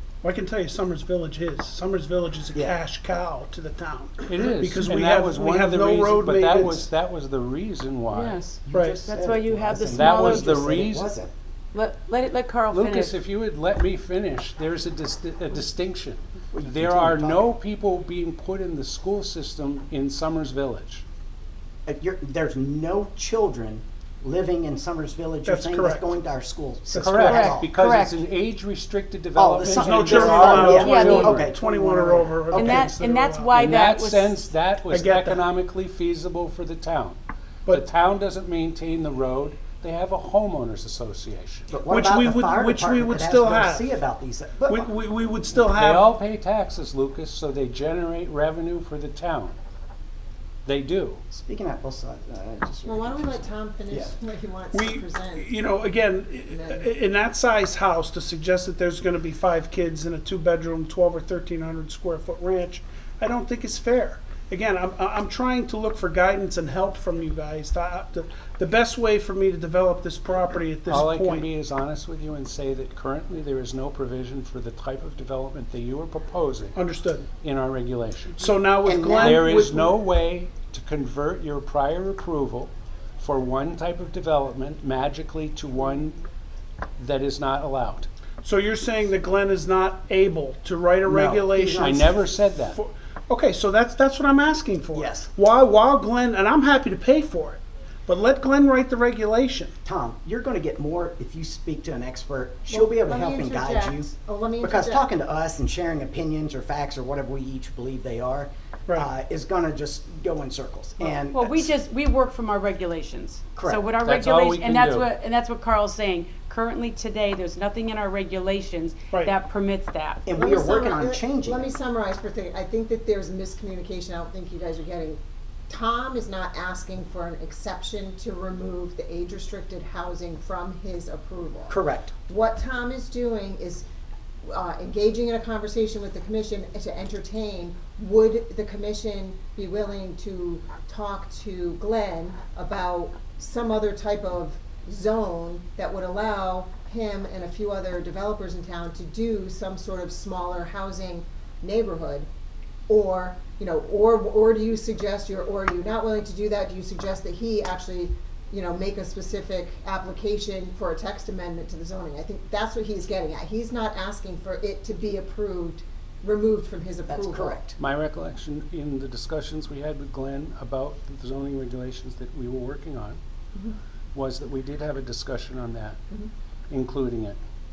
Well, I can tell you Summers Village is. Summers Village is a Yeah. cash cow to the town. It is Because and we that have- was we one of have the no reasons- road But that maintenance. was that was the reason why. Yes, You Right. just That's said why it you have the wasn't. That was smaller, the Just said it reason- wasn't. let, let it, let Carl finish. Lucas, if you would let me finish, there's a, dis- a distinction. Well, you There continue are no people being put in the school system in Summers Village. Uh, you're- there's no children living in Summers Village. You're That's saying correct. that's going to our schools. That's That's all. Correct. Because it's correct. an age-restricted Oh, the development. Summers. no and children there are allowed. no Yeah, I mean, children. okay. 21 or over. Okay. And that, and that's why In that that was. sense, that was I get that. economically feasible for the town. The But- town doesn't maintain the road, they have a homeowners association. But what Which about we the would- fire which we department would that has still no have. See about these. But, We, we, we would still They all have, pay taxes, Lucas, so they generate revenue for the town. They do. speaking of both sides, uh, just Well, why don't we let Tom finish Yeah. what he wants to we, present? you know, again, i- i- in that size house, to suggest that there's gonna be five kids in a two-bedroom, twelve or thirteen hundred square foot ranch, I don't think is fair. Again, I'm, I- I'm trying to look for guidance and help from you guys. The, the- the best way for me to develop this property at this All I can point. be is honest with you and say that currently there is no provision for the type of development that you are proposing Understood. in our regulations. So now with And Glenn. There is with- no way to convert your prior approval for one type of development magically to one that is not allowed. So you're saying that Glenn is not able to write a he's regulation? I never said that. for- okay, so that's that's what I'm asking for. Yes. Why, while Glenn, and I'm happy to pay for it, but let Glenn write the regulation. Tom, you're going to get more if you speak to an expert. She'll be able to Let me help and guide interject. you. Oh, let me Because interject. talking to us and sharing opinions or facts or whatever we each believe they are Right. uh, is going to just go in circles. And Well, we just, we work from our regulations. Correct. So what our That's all we regulation, can and that's do. what, and that's what Carl's saying. Currently today, there's nothing in our regulations Right. that permits that. and Let we me are working summar- on let- changing. Let me it. summarize for a thing. I think that there's miscommunication. I don't think you guys are getting. Tom is not asking for an exception to remove the age-restricted housing from his approval. Correct. What Tom is doing is uh, engaging in a conversation with the commission to entertain, would the commission be willing to talk to Glenn about some other type of zone that would allow him and a few other developers in town to do some sort of smaller housing neighborhood? Or, you know, or, or do you suggest you're, or are you not willing to do that? Do you suggest that he actually, you know, make a specific application for a text amendment to the zoning? I think that's what he's getting at. He's not asking for it to be approved, removed from his That's approval. correct. My recollection in the discussions we had with Glenn about the zoning regulations that we were working on was that we did have a discussion on that, including it.